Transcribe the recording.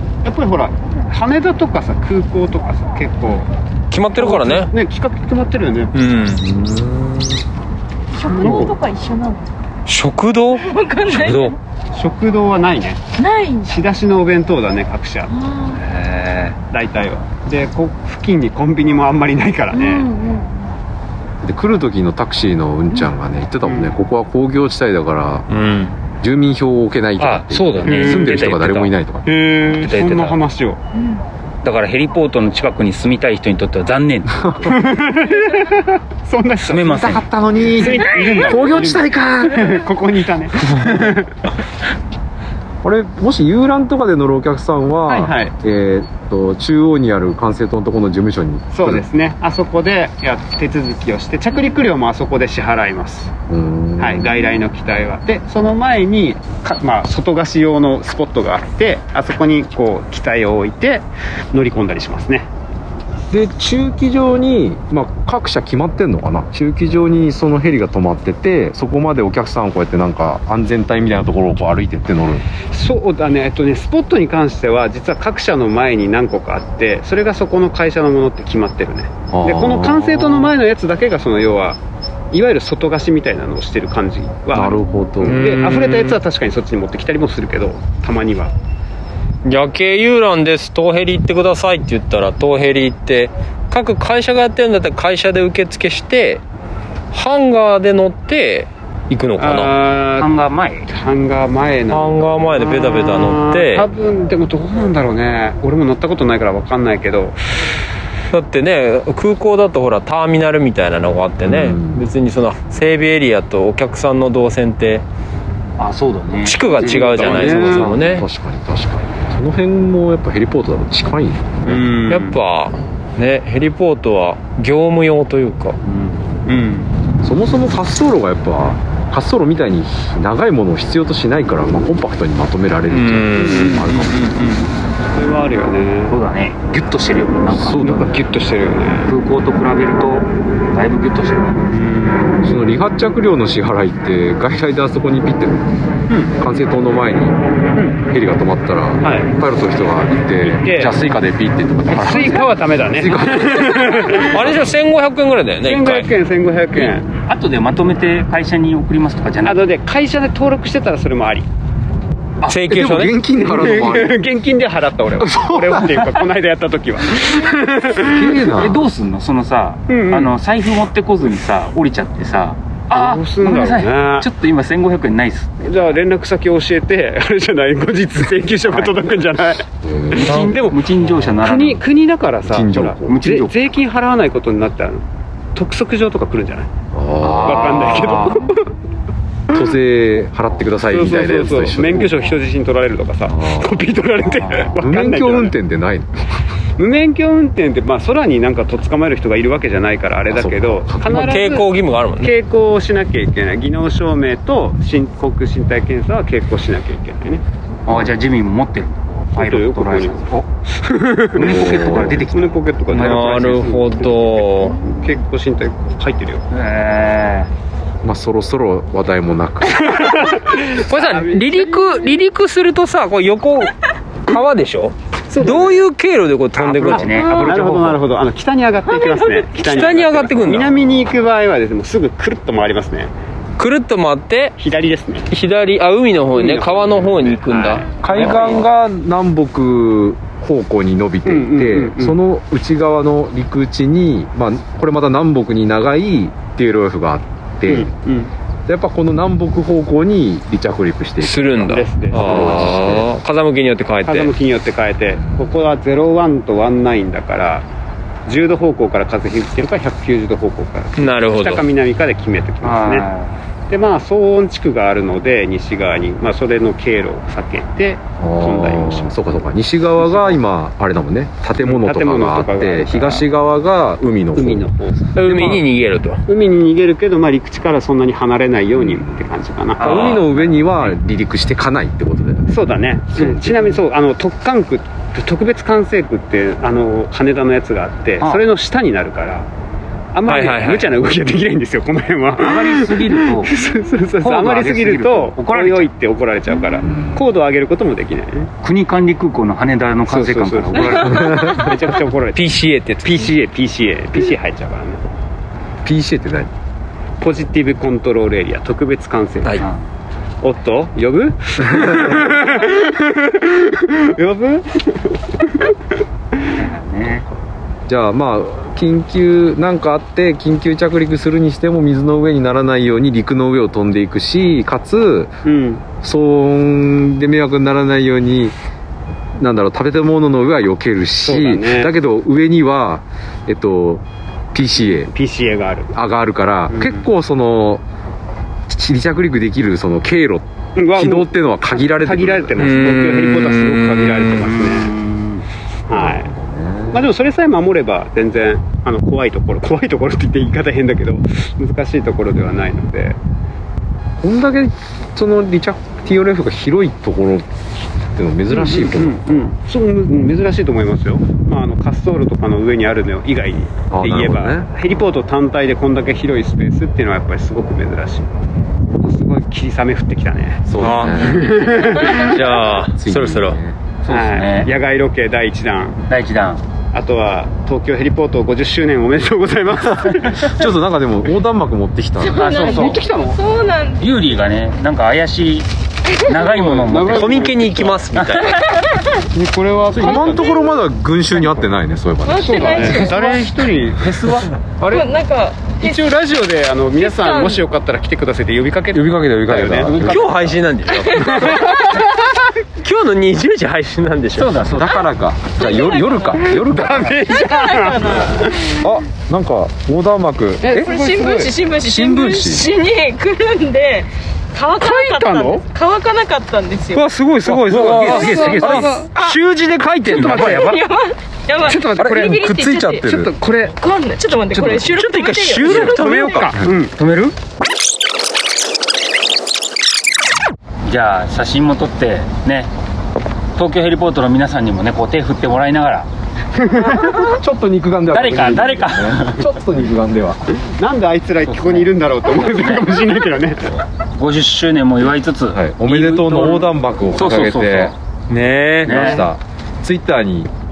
うやっぱりほら羽田とかさ空港とかさ結構決まってるからねね企画決まってるよねうん食堂とか一緒なの食堂わかんない食堂食堂はないねないんだ仕出しのお弁当だね各社あ大体はでこ付近にコンビニもあんまりないからーうんうね、んで来る時のタクシーのうんちゃんがね言ってたもんね、うんここは工業地帯だからうん住民票を置けないとかって言ってあそうだね住んでる人が誰もいないとかへえ出てたそんな話をだからヘリポートの近くに住みたい人にとっては残 念そんな人住めませんあったのにいるんだ工業地帯か ここにいたねこれもし遊覧とかで乗るお客さんは、はいはいえーっと中央にある管制塔のところの事務所にそうですねあそこでや手続きをして着陸料もあそこで支払います、うーんはい、外来の機体はでその前にか、まあ、外貸し用のスポットがあってあそこにこう機体を置いて乗り込んだりしますねで駐機場に、まあ、各社決まってんのかな駐機場にそのヘリが止まっててそこまでお客さんをこうやってなんか安全帯みたいなところをこう歩いてって乗るそうだねえっとねスポットに関しては実は各社の前に何個かあってそれがそこの会社のものって決まってるねでこの管制塔の前のやつだけがその要はいわゆる外貸しみたいなのをしてる感じはあなるるほど、んでうん溢れたやつは確かにそっちに持ってきたりもするけどたまには夜景遊覧です東ヘリ行ってくださいって言ったら東ヘリ行って各会社がやってるんだったら会社で受付してハンガーで乗って行くのかなあハンガー前ーハンガー前ハのンガー前でベタベタ乗あっー多て分でもどうなんだろうね俺も乗ったことないから分かんないけどだってね空港だとほらターミナルみたいなのがあってねうん別にその整備エリアとお客さんの動線ってあそうだね地区が違うじゃないそうんもそもね確かに確かにその辺もやっぱヘリポートだと近いねうんやっぱねヘリポートは業務用というかうんそもそも滑走路がやっぱ滑走路みたいに長いものを必要としないから、まあ、コンパクトにまとめられるっていうのもあるかもしれないそれはあるよねそうだねギュッとしてるよねなんかそうだなんかねギュッとしてるよね空港と比べるとだいぶギュッとしてるその離発着料の支払いって外来であそこにピッて管制塔の前にヘリが止まったら、いパイロットの人が行っててじゃあスイカでピッてとかってスイカはダメだねスイカあれじゃ1500円ぐらいだよね1回1500円1500 円後でまとめて会社に送りますとかじゃなあくてとで会社で登録してたらそれもあり請で求書もね現金で払うのもある 現金で払った 俺は俺はっていうかこの間やった時はすげえな えどうすんのそのさ、うんうんあの財布持ってこずにさ降りちゃってさあどうーすんごだろうめねんなさいちょっと今1500円ないっすじゃあ連絡先教えてあれじゃない後日請求書が届くんじゃない、無賃でも無賃乗車ならぬ国国だからさ陳情ほ報ら無賃乗車ぜ税金払わないことになったら督促状とか来るんじゃないあわかんないけどけどー都税払ってくださいみたいなやつと一緒で免許証人質に取られるとかさあーコピー取られてわか無んないん免じゃ許ない運転でないの無免許運転って、まあ、空になんかとっ捕まえる人がいるわけじゃないからあれだけど必ずまあ傾向義務があるもんね傾向をしなきゃいけない技能証明と申告身体検査は傾向しなきゃいけないねああじゃあジミーも持ってるパイロットライセンスお胸ポケットから出てきた胸ポケットからなるほど傾向身体入ってるよえまあそろそろ話題もなくこれさ離陸離陸するとさこう 横川でしょどういう経路でこう飛んでくるーのあねあーなるほどなるほどあの北に上がっていきますね北に上がってくんだ南に行く場合はですねもうすぐくるっと回りますねくるっと回って左ですね左あ海の方にね海の方川の方に行くんだ、はい海岸が南北方向に伸びてうんいうんうんうてんその内側の陸地に、まあ、これまた南北に長い TLF があって、うんやっぱこの南北方向に離着陸していくするんだですですああ風向きによって変え風て向きによって変えてここは01と19だから10度方向から風吹いてるか190度方向からなるほど北か南かで決めてきますねはでまあ騒音地区があるので西側に、まあ、それの経路を避けて飛んだりもしますそうかそうか西側が今あれだもんね建物とかがあっ建物とかがあるかてら東側が海の方海の方海に逃げると海に逃げるけど、まあ、陸地からそんなに離れないようにって感じかなあ海の上には離陸してかないってことだよねそうだね、うんちなみにそうあの特管区特別管制区ってあの羽田のやつがあってあそれの下になるからあんまりはいはいはい無茶な動きができないんですよこの辺はあまりすぎると そうそうそ高うそう度あまりすぎ上げすぎるとると怒られちゃう泳いって怒られちゃうから高度を上げることもできないね国管理空港の羽田の管制官から怒られるめちゃくちゃ怒られちゃう PCA ってやつ PCAPCAPCA 入っちゃうからね PCA って何ポジティブコントロールエリア特別管制区、はいおっと呼ぶ 呼ぶねじゃあまあ緊急なんかあって緊急着陸するにしても水の上にならないように陸の上を飛んでいくしかつうん騒音で迷惑にならないようになんだろう食べて物の上は避けるしそうだねけど上にはえっと PCA PCA がある上があるから、うん結構そのち離着陸できるその経路うわ軌道っていうのは限られてく限るられてますう僕んヘリポーターすごく限られてますねはいまあでもそれさえ守れば全然あの怖いところ怖いところって言って言い方変だけど難しいところではないのでこんだけその離着 TRF が広いところっていうのは珍しいこと、うんうんそううん珍しいと思いますよ、まあ、あの滑走路とかの上にあるの以外にあで言えば、なるほどヘリポート単体でこんだけ広いスペースっていうのはやっぱりすごく珍しいすごい霧雨降ってきたねそうだねじゃ あついにねそろそろそうですはいね野外ロケ第1弾第一弾あとは東京ヘリポート50周年おめでとうございますちょっとなんかでも横断幕持ってきたあそうそうきたのそうなんユーリーがねなんか怪しい長いものを持ってコミケに行きますみたいなこれ は今のところまだ群衆に会ってないねそういえばねなってないし、誰一人フェスはあれなんか一応ラジオであの皆さんもしよかったら来てくださいって呼びかけて呼びかけた呼びかけただよね今日配信なんでしょ今日の20時配信なんでしょそうだそうだだからかじゃあ夜夜か夜かダメじゃんあなんか横断幕えこれ新聞紙新聞紙新聞紙新聞紙にくるんで乾かなかったんです乾かなかったんですよわすごいすごいすうごわすげえすげえすげえ習字で書いてんのこれやばやばいやばいちょっと待ってこれビリビリくっついちゃってちょっとるこれわかんないちょっと待ってこれ収録止めてよ収録止めようかうん止めるじゃあ写真も撮ってね東京ヘリポートの皆さんにもねこう手振ってもらいながらちょっと肉眼では誰か誰かちょっと肉眼ではなんであいつらここにいるんだろうと思ってるかもしれないけどね50周年も祝いつつ、はいおめでとうの横断幕をそう掲そうげそうそうてねえきましたツイッターに